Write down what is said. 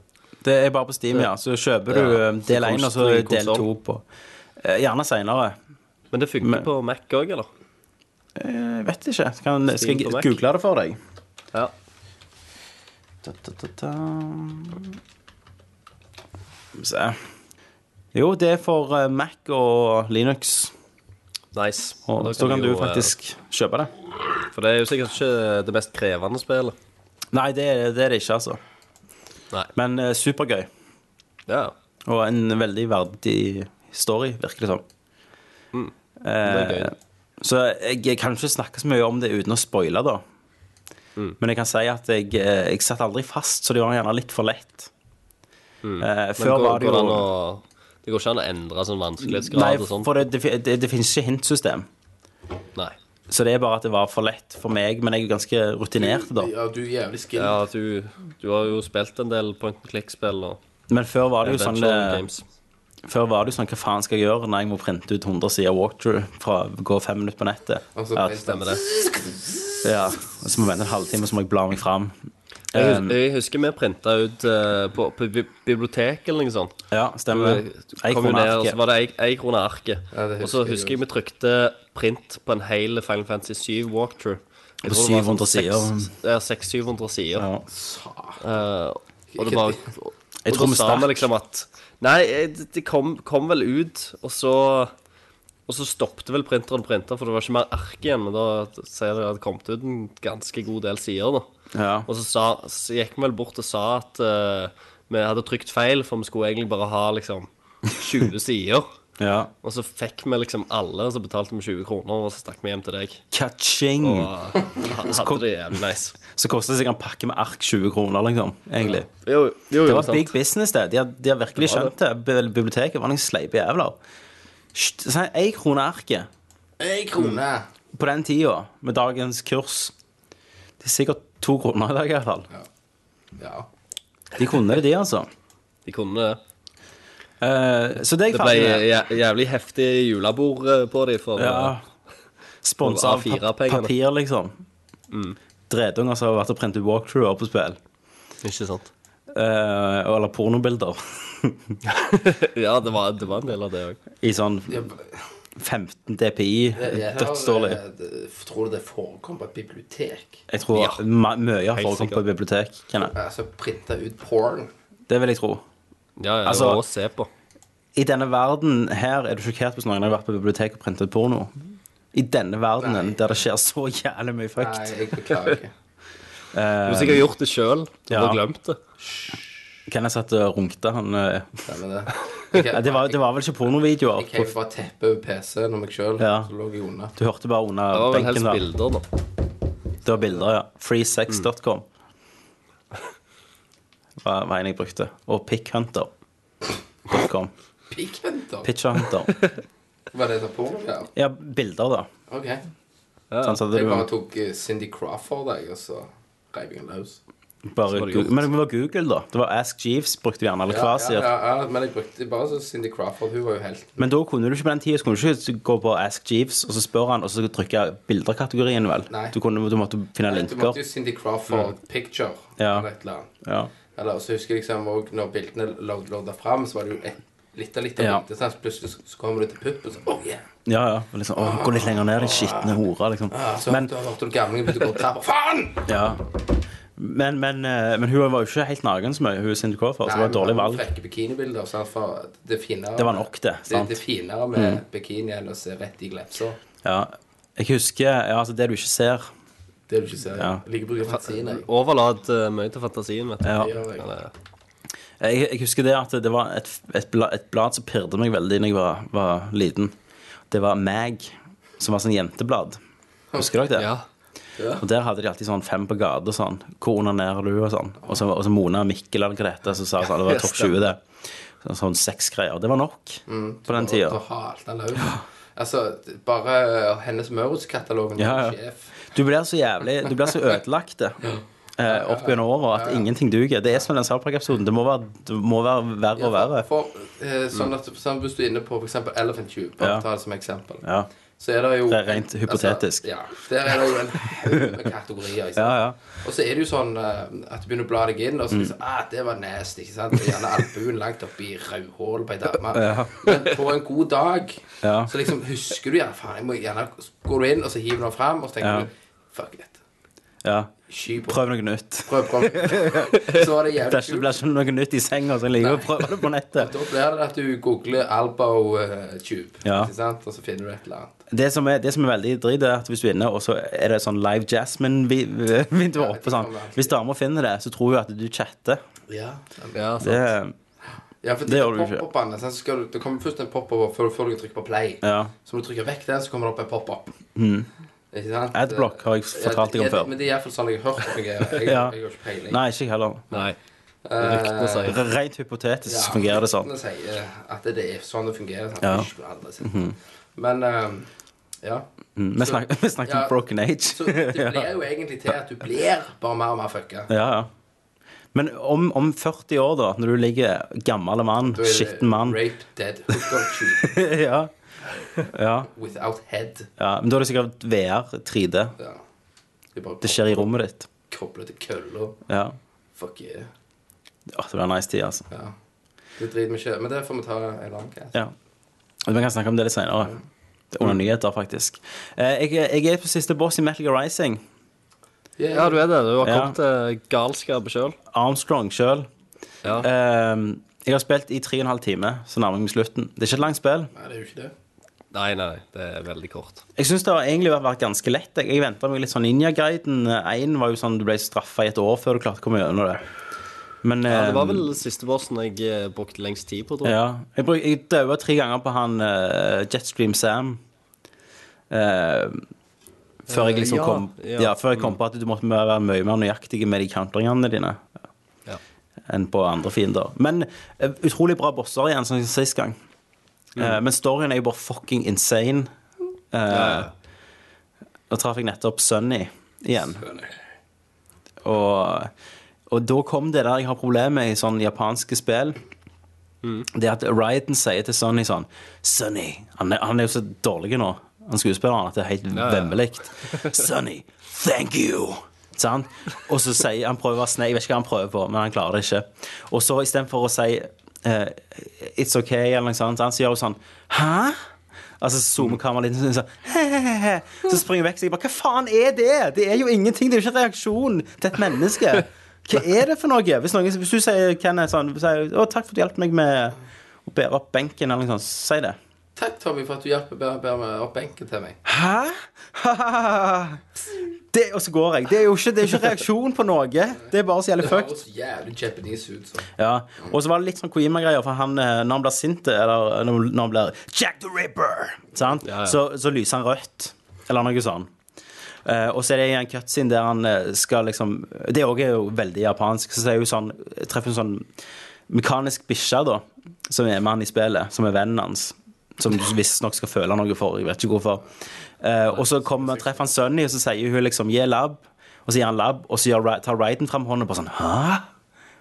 Det er bare på Steam, ja. Så kjøper du Ja. eh, del Så 1 og så konsol- del konsol. 2 på. Eh, Gjerne seinere. Men det funker Men- på Mac òg, eller? Eh, Jeg vet ikke. Kan, skal på jeg Mac. google det for deg? Ja. Ta, ta, ta, ta. Skal vi se. Jo, det er for eh, Mac og Linux. Nice. Og Da så kan vi du jo, eh, faktisk kjøpe det. For det er jo sikkert ikke det mest krevende spillet. Nei, det, er- det er det ikke, altså. Nei. Men eh, supergøy. Ja. Og en veldig verdig story, virker det som. Mm. Eh, Det er gøy. Så jeg, jeg kan ikke snakke så mye om det uten å spoile, da. Mm. Men jeg kan si at jeg, eh, jeg satt aldri fast, så det var gjerne litt for lett. Eh, Mm. Men før går, var det går jo an å, det går ikke an å endre sånn vanskelighetsgrad Nei, og sånt? for det, det, fin- det, det finnes ikke hintsystem. Nei. Så det er bare at det var for lett for meg, men jeg er jo ganske rutinert, da. Ja, du er jævlig skill. Ja, du, du har jo spilt en del point and click-spill og Men før var det jo sånn, adventure eh, games. før var det jo sånn Hva faen skal jeg gjøre når jeg må printe ut 100 sider walkthrough fra gå fem minutter på nettet? Og så Ja, ble det Stemmer det. Ja, og så må jeg vente en halvtime, så må jeg bla meg fram. Jeg, Um, hus- jeg husker vi printa ut eh, på, på bi- biblioteket eller noe sånt. Eh, Ja, stemmer det. Du Jeg kom jo kommer ned, og ikke. så var det ei- ei krone arket. Ja, det og så husker jeg husker jeg vi trykte print på en hel Final Fantasy 7 walkthrough. Jeg På tror det var 700 sånn seks- sider. Ja, 600-700 sider. Ja. Eh, og det var Jeg Og tror da vi sa stakk. vi liksom at Nei, eh, det- det kom, kom vel ut, og så Og så stoppte vel printeren printer, for det var ikke mer ark igjen. Men da sier det at det kommet ut en ganske god del sider, da. Ja. Og så, sa, så gikk vi vel bort og sa at eh, vi hadde trykt feil, for vi skulle egentlig bare ha liksom 20 sider. ja. Og så fikk vi liksom alle, og så betalte vi 20 kroner, og så stakk vi hjem til deg. Ka-ching! Og Mm. hadde det jævlig nice. Så koster det sikkert en pakke med ark 20 kroner, liksom. Egentlig. Jo, jo, Det jo, var sant. big business, det. De har, de har virkelig Det var skjønt det. Bi- Biblioteket var noen sleipe jævler. Sht, så Én krone arket Ei krone! på den tida, med dagens kurs Det er sikkert to kroner i dag, i hvert fall. Ja. De kunne det, de, altså. De kunne det. Eh, så det er jeg Det ble ferdig med. jæ- jævlig heftig julebord eh, på dem. For, Ja. Sponsa av Og A4 pap pengene. papir, liksom. Mm. Dredunger som har vært og printet walkthrougher på spill. Ikke sant? Eh, eller pornobilder. Ja, det var, det var en del av det òg. I sånn Jeg, 15 DPI. jeg, Dødsdårlig. har, eh, det- tror du det forekom på et bibliotek? Jeg tror Ja. ma- mye har Helt forekommet på sikkert. bibliotek. Kan jeg. Altså printa ut porn? Det vil jeg tro. Ja, ja, Altså- det var å se på. I denne verden her er du sjokkert hvis noen har vært på bibliotek og printet porno. I denne verdenen Nei. der det skjer så jævlig mye Nei, fucked. jeg beklager. Du har sikkert gjort det sjøl og ja. glemt det. Kan jeg satt og runkte han eh, Stemmer det. Jeg, ja, det, var, det var vel ikke pornovideoer? Jeg kan jo på- bare teppe over PC-en og meg sjøl, Ja. så lå jeg unna. Du hørte bare Det under var vel benken helst der. bilder, da. Det var bilder, ja. Freesex.com var, var en jeg brukte. Og pickhunter.com. Pigghunter? Pitcherhunter. Var det et porno? Ja. Ja, bilder, da. Ok. Sånn, så Jeg du bare bare, tok eh, Cindy Crawford, jeg, og så reiv jeg den løs. var det Goog- gjort. Men det var Google, da. Det var Ask Jeeves brukte vi gjerne, eller Ja, Kvasir. ja, ja, ja, men jeg brukte bare så Cindy Crawford. Hun var jo helt Men da kunne du ikke på den tida så kunne du ikke gå på Ask Jeeves og så spørre han, og så trykke bilderkategorien, vel? Nei. Du, kunne, du måtte finne Du måtte linker. jo Cindy Crawford picture Mm. Ja. eller et eller annet. Ja. Eller så husker jeg liksom også når bildene lå lå der fram, så var det jo et litt av litt av Ja. bildet. sant? Så Plutselig så- så kommer du til puppen, så oh, yeah. Ja, ja. Og Liksom, å, gå litt lenger ned, din skitne hore, liksom. Ah, Så Men, hørte du gamlingen begynte å gå opp trappa. Faen! ja. Men, men, eh, men hun var jo ikke helt naken så mye, hun Cindy Crawford. Så det var et dårlig valg. Frekke bikinibilder. Sant? For det, finere, Det var nok det, Det, sant? Mm. det finere med bikini enn å se rett i glepser. Ja. Jeg husker ja, altså det du ikke ser. Det du ikke ser. Ja. Jeg liker å bruke fantasien. jeg. Overlat eh, mye til fantasien, vet du. Ja. Det gjør jeg. Eller, Jeg, jeg husker det at det var et, et, blad, et blad som pirret meg veldig da jeg var, var liten. Det var Mag, som var sånn jenteblad. Husker dere det? ja. Og der hadde de alltid sånn fem på gata sånn. Hvor onanerer du? Og sånn. Og så, og så Mona Mikkel eller Grete som sa sånn, det var topp 20, det. Sånn, sånn sexgreier. Det var nok på den Og tida. da halte han løs. Altså, d- bare eh, hennes Maurits-katalogen Ja, ja. sjef. Du blir så jævlig Du blir så ødelagt det. Eh, opp gjennom åra at ingenting duger. Det er som den Sarpak-episoden. Det må være, det må være verre og verre. For, eh, sånn at, for eksempel, hvis du er inne på for eksempel Elephant Tube, bare Ja. ta det som eksempel, Ja. så er det jo Det er rent hypotetisk. Altså, ja. Der er det jo en haug med kategorier. Ikke sant? Ja, ja. Og så er det jo sånn eh, at du begynner å bla deg inn, Mm. og så liksom ah, Det var nasty. ikke sant? Og Gjerne albuen langt oppi rødhålet på ei dame. Men på en god dag Ja. så liksom husker du gjerne Faen, jeg må gjerne Går du inn, og så hiver du den fram, og så tenker Ja. du Fuck it. ja. Sky på. Prøv noe nytt. Prøv, prøv. Så var det Det jævlig er ikke- det kult. blir ikke noe nytt i senga, så jeg liker å prøve det på nettet. Da blir det at du googler elbow eh, tube, Ja. ikke sant? og så finner du et eller annet. Det som er, det som er veldig drit, er at hvis du er inne, og så er det sånn live jasmine-vindu Ja, det oppe sånn. kan være. Hvis damer finner det, så tror hun at du chatter. Ja, ja sant. Det, ja for Det gjør du ikke. pop-up-ene, sant, så skal du, Det kommer først en pop-up før, før du trykker på play. ja. Så må du trykke vekk den, så kommer det opp en pop-up. Ikke sant? Mm. Adblock har jeg fortalt deg om Ja, det- før. Men det er iallfall sånn jeg har hørt om det. Jeg, jeg, Ja. jeg har ikke peiling. Nei, ikke jeg heller. Nei. Eh, Ryktene sier R- Rent hypotetisk Ja, fungerer det sånn. ryktene sier at det er sånn det fungerer. Sant? Ja. Mhm. Jeg skulle aldri sett det. Men eh, ja. Mm, Vi snakker, vi snakker Ja. om broken age. Så det blir jo egentlig til at du blir bare mer og mer fucka. Ja, ja. Men om, om 40 år, da, når du ligger gammel mann, Da er det skitten mann Rape dead hooker shoot ja. ja, without head. ja. Men da er det sikkert VR, 3D. Ja. Det, er bare Det skjer i rommet ditt. Koblet til køller. Ja. Fuck yeah. Åh, det blir en nice tid, altså. Ja. Det driter vi ikke i. Men det får vi ta en annen gang. Ja. Vi kan snakke om det litt senere. Det Mm. er Under nyheter, faktisk. Eh, Jeg, jeg er på siste boss i Metal Gear Rising. Yeah. Ja, du er det. Du har Ja. kommet til galskap sjøl. Armstrong sjøl. Ja. Eh. Jeg har spilt i tre og en halv time, så nærmer jeg meg slutten. Det er ikke et langt spill. Nei, det er jo ikke det. Nei, nei. Det er veldig kort. Jeg syns det har egentlig vært- vært ganske lett. Jeg- Jeg venta meg litt sånn Ninja Guiden 1 var jo sånn du ble straffa i et år før du klarte å komme gjennom det. Men Ja, det var eh, vel siste bossen jeg eh, brukte lengst tid på, tror jeg. Ja. Jeg, bruk, jeg daua tre ganger på han eh, Jetstream Sam. Eh, før jeg liksom Eh, ja, kom ja, ja. før jeg kom på at du måtte være mye mer nøyaktig med de countringene dine Ja. enn på andre fiender. Men eh, utrolig bra bosser igjen, som sist gang. Mm. Eh, men storyen er jo bare fucking insane. Eh, Nå traff jeg nettopp Sunny igjen. Og, og da kom det der jeg har problemer med i sånne japanske spill. Mm. Det at Ryden sier til Sunny sånn Sunny han er, han er jo så dårlig nå, han skuespilleren, at det er helt ja. vemmelig. Sunny, thank you! Sant? Og så sier han prøver å være snill, jeg vet ikke hva han prøver på, men han klarer det ikke. Og så istedenfor å si eh, It's OK, eller noe sånt, sant, så gjør hun sånn Hæ? Altså så zoomer kameraet litt sånn, sånn «Hehehe». Så springer hun vekk. Så jeg bare Hva faen er det? Det er jo ingenting. Det er jo ikke en reaksjon til et menneske. Hva er det for noe? Hvis, noen, hvis du sier Kenneth sånn sier, Å, takk for at du hjalp meg med å bære opp benken, eller noe sånt. Si det. Takk, Tommy, for at du hjelper bærer bærer meg opp benken til meg. Hæ? Det, og så går jeg. Det er jo ikke, det er ikke reaksjon på noe. Det er bare så Det jævlig fucked. høres jævlig Japanese ut. sånn. Ja. Og så var det litt sånn Kojima-greier, for han, eh, når han blir sint, eller når når han blir Jack the Ripper, sant? Ja, ja. Så, så lyser han rødt, eller noe sånn. Eh, og så er det en cutscene der han eh, skal liksom Det òg er jo veldig japansk. Så det er jo sånn, treffer en sånn mekanisk bikkje, da, som er med han i spillet, som er vennen hans. Som du visstnok skal føle noe for. Jeg vet ikke hvorfor. Eh, og så kommer, treffer han Sunny, og så sier hun liksom 'gi lab', og så gir han lab, og så gjør, Ra- tar Ryden fram hånda og bare sånn 'hæ'?